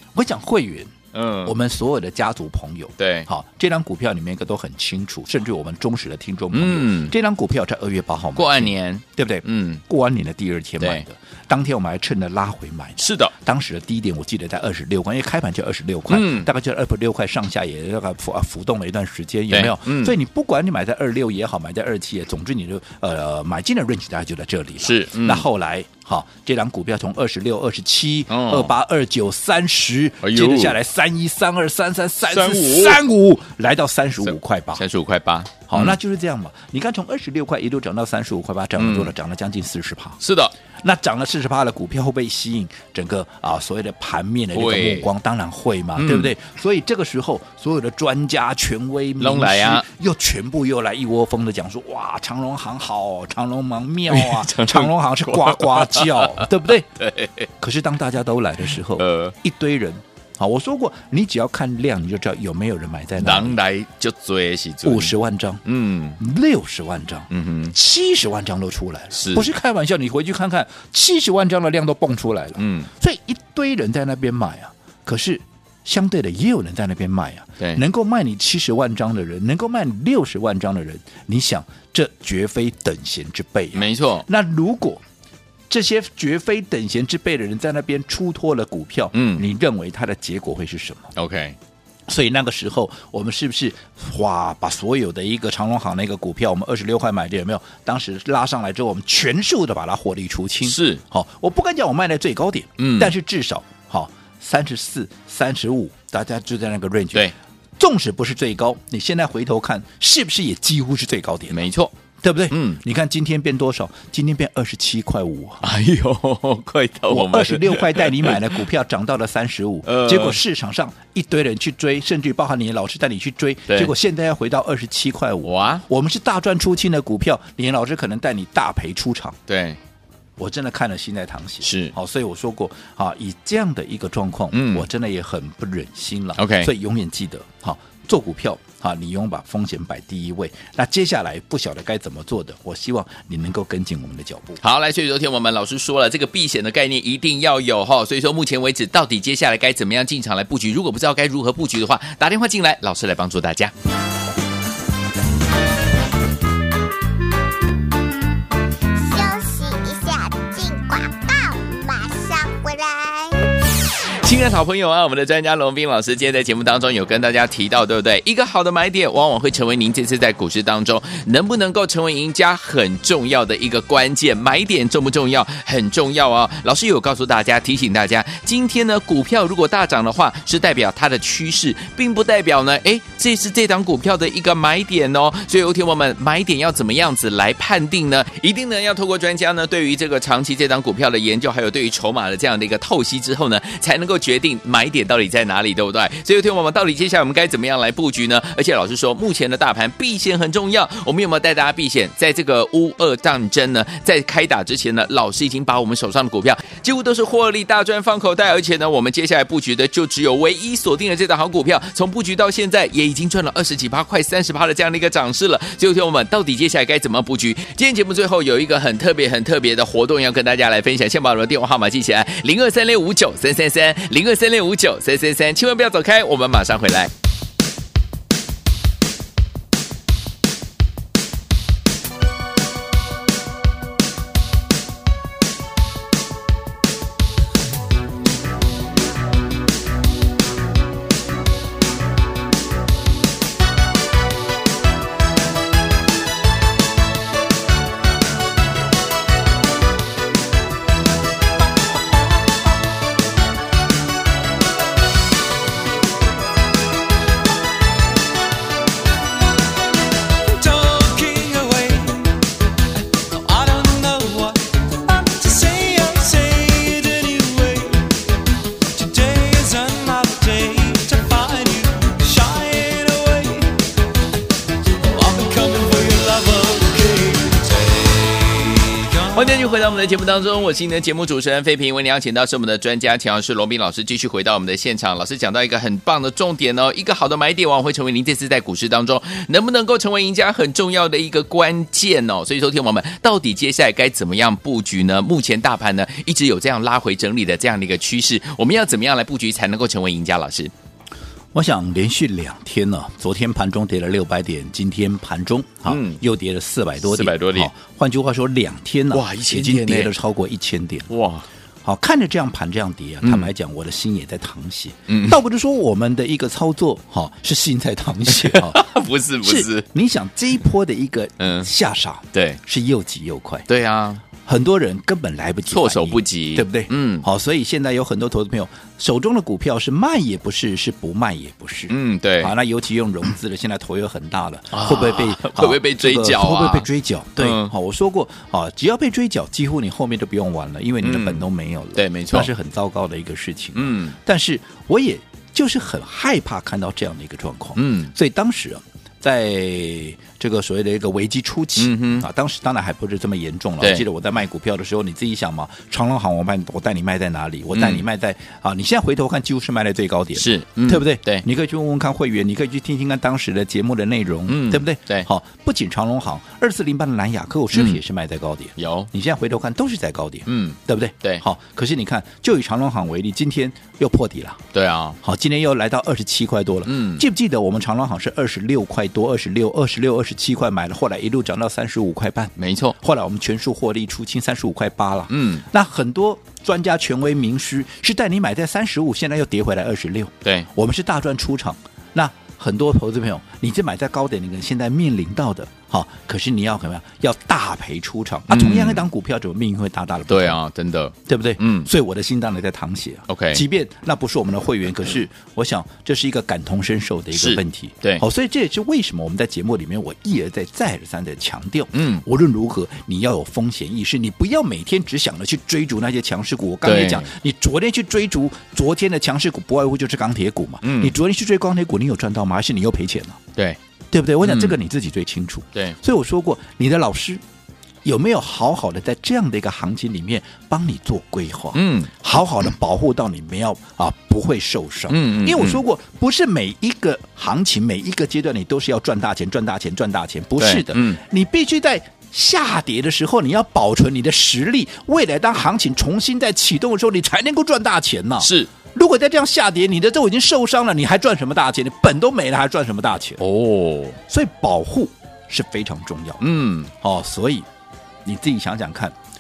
我讲会员，嗯我们所有的家族朋友，对好，这张股票你们应该都很清楚，甚至我们忠实的听众朋友，嗯这张股票在二月八号买，过完，年，对不对？嗯，过完年的第二天买的，当天我们还趁着拉回买的。是的，当时的低点我记得在二十六块，因为开盘就二十六块，嗯大概就二十六块上下，也大概浮啊浮动了一段时间，有没有对？嗯所以你不管你买在二六也好，买在二七也，总之你就呃买进的 range 大概就在这里了。是嗯那后来好，这档股票从二十六、二十七、二哦八、二九、三十，哎呦接着下来三一、三二、三三、三35四、三五，来到三十五块八。三十五块八，好，嗯那就是这样嘛。你看，从二十六块一路涨到三十五块八，涨了嗯多少？涨了将近四十趴。是的，那涨了四十趴的股票会不会吸引整个啊所谓的盘面的这个会目光？当然会嘛，嗯对不对？所以这个时候，所有的专家、权威、拢来啊名师又全部又来一窝蜂的讲说：哇，长隆行好，长隆行妙 啊哎长隆，长隆行是呱呱叫，对不 对？对。可是当大家都来的时候，呃一堆人，好，我说过，你只要看量，你就知道有没有人买在哪狼里。来就追是五，十万张，嗯六十万张，嗯哼，七十万张都出来了，是不是开玩笑？你回去看看，七十万张的量都蹦出来了，嗯，所以一堆人在那边买啊，可是。相对的，也有人在那边卖啊。对能够卖你七十万张的人，能够卖你六十万张的人，你想，这绝非等闲之辈、啊。没错，那如果这些绝非等闲之辈的人在那边出脱了股票，嗯你认为它的结果会是什么？ ，OK，所以那个时候，我们是不是哇，把所有的一个长隆行那个股票，我们二十六块买的有没有？当时拉上来之后，我们全数的把它获利出清。是好，我不敢讲我卖在最高点，嗯但是至少好三十四、三十五，大家就在那个 range。对，纵使不是最高，你现在回头看，是不是也几乎是最高点？没错，对不对？嗯你看今天变多少？今天变二十七块五啊。哎呦， 快到我们二十六块带你买的股票涨到了三十五 呃，结果市场上一堆人去追，甚至包含你的老师带你去追，对结果现在要回到二十七块五。哇，我们是大赚出清的股票，你的老师可能带你大赔出场。对，我真的看了心在淌血，是好，所以我说过啊，以这样的一个状况，嗯我真的也很不忍心了。 OK 所以永远记得，好做股票啊，你永远把风险摆第一位。那接下来不晓得该怎么做的，我希望你能够跟进我们的脚步。好，来，所以昨天我们老师说了，这个避险的概念一定要有哈。所以说，目前为止，到底接下来该怎么样进场来布局？如果不知道该如何布局的话，打电话进来，老师来帮助大家。休息一下，进广告，马上回来。亲的好朋友啊，我们的专家龙斌老师今天在节目当中有跟大家提到，对不对？一个好的买点往往会成为您这次在股市当中能不能够成为赢家很重要的一个关键。买点重不重要？很重要啊！老师有告诉大家，提醒大家，今天呢股票如果大涨的话，是代表它的趋势，并不代表呢，哎，这是这档股票的一个买点哦。所以，有天我们买点要怎么样子来判定呢？一定呢要透过专家呢对于这个长期这档股票的研究，还有对于筹码的这样的一个透析之后呢，才能够决定买点到底在哪里，对不对？所以，有天我们到底接下来我们该怎么样来布局呢？而且，老师说，目前的大盘避险很重要，我们有没有带大家避险？在这个乌俄战争呢，在开打之前呢，老师已经把我们手上的股票几乎都是获利大赚放口袋，而且呢，我们接下来布局的就只有唯一锁定的这档好股票，从布局到现在也已经赚了二十几趴，快三十趴的这样的一个涨势了。所以，朋友们，到底接下来该怎么布局？今天节目最后有一个很特别、很特别的活动要跟大家来分享，先把我们的电话号码记起来：零二三六五九三三三，零二三六五九三三三，千万不要走开，我们马上回来。 Talking away, I don't know what to say. I'll say it anyway. Today is another day to find you shying away. I'll be coming for your love, okay? 欢迎继续回到我们的节目当中，我是你的节目主持人费平，为您邀请到是我们的专家乔师罗斌老师，继续回到我们的现场。老师讲到一个很棒的重点哦，一个好的买点往往会成为您这次在股市当中能不能够成为赢家很重要的一个关键哦。所以，说，听我们到底接下来该怎么样布局呢？目前大盘呢一直有这样拉回整理的这样的一个趋势，我们要怎么样来布局才能够成为赢家？老师，我想连续两天呢、昨天盘中跌了六百点，今天盘中啊、嗯又跌了四百多点， 400多点好换句话说，两天呢、哇已1000经点跌呢了超过一千点。哇，好，看着这样盘这样跌啊，嗯坦白讲，我的心也在淌血。嗯倒不是说我们的一个操作哈、是心在淌 血哈、不是不是，你想这一波的一个嗯下杀，对是又急又快，对啊，很多人根本来不及反应，措手不及对不对？嗯好，所以现在有很多投资朋友手中的股票是卖也不是，是不卖也不是，。嗯，对啊好，，那尤其用融资的，现在头又很大了，会不会被 会不会被追缴啊这个会不会被追缴？对嗯，好，我说过啊，只要被追缴，几乎你后面就不用玩了，因为你的本都没有了。嗯对没错那是很糟糕的一个事情。嗯但是我也就是很害怕看到这样的一个状况。嗯，所以当时啊，在这个所谓的一个危机初期、嗯啊，当时当然还不是这么严重了。对我记得我在卖股票的时候，你自己想嘛，长隆行我卖，我带你卖在哪里？我带你卖在、啊，你现在回头看，几乎是卖在最高点，嗯是嗯对不对？对你可以去问问看会员，你可以去听听看当时的节目的内容，嗯对不对？对好，不仅长隆行，二四零八的蓝雅科，我是不是嗯也是卖在高点？有，你现在回头看都是在高点，嗯，对不对？对好，可是你看，就以长隆行为例，今天又破底了。对啊，好，今天又来到二十七块多了。嗯记不记得我们长隆行是二十六块多、二十六、二十六、二十七块买的，后来一路涨到三十五块半。没错，后来我们全数获利出清，三十五块八了。嗯，那很多专家、权威、名师是带你买在三十五，现在又跌回来二十六。对，我们是大赚出场。那很多投资朋友，你这买在高点，你可能现在面临到的，好，可是你要怎么样？要大赔出场啊！嗯同样一档股票，怎么命运会大大的不同对？啊，真的，对不对？嗯所以我的心当然在淌血啊。 OK 即便那不是我们的会员，可是我想这是一个感同身受的一是个问题。对好，所以这也是为什么我们在节目里面我一而再、再而三的强调，嗯无论如何你要有风险意识，你不要每天只想着去追逐那些强势股。我刚才对也讲，你昨天去追逐昨天的强势股，不外乎就是钢铁股嘛。嗯你昨天去追钢铁股，你有赚到吗？还是你又赔钱了？对对不对？我想嗯这个你自己最清楚。对，所以我说过，你的老师有没有好好的在这样的一个行情里面帮你做规划？嗯，好好的保护到你没有啊不会受伤。嗯嗯因嗯为我说过，不是每一个行情、每一个阶段你都是要赚大钱、赚大钱、赚大钱，不是的。对嗯你必须在。下跌的时候，你要保存你的实力，未来当行情重新再启动的时候，你才能够赚大钱呢、是如果再这样下跌，你的都已经受伤了，你还赚什么大钱？你本都没了，还赚什么大钱？哦，所以保护是非常重要的。嗯哦，所以你自己想想看，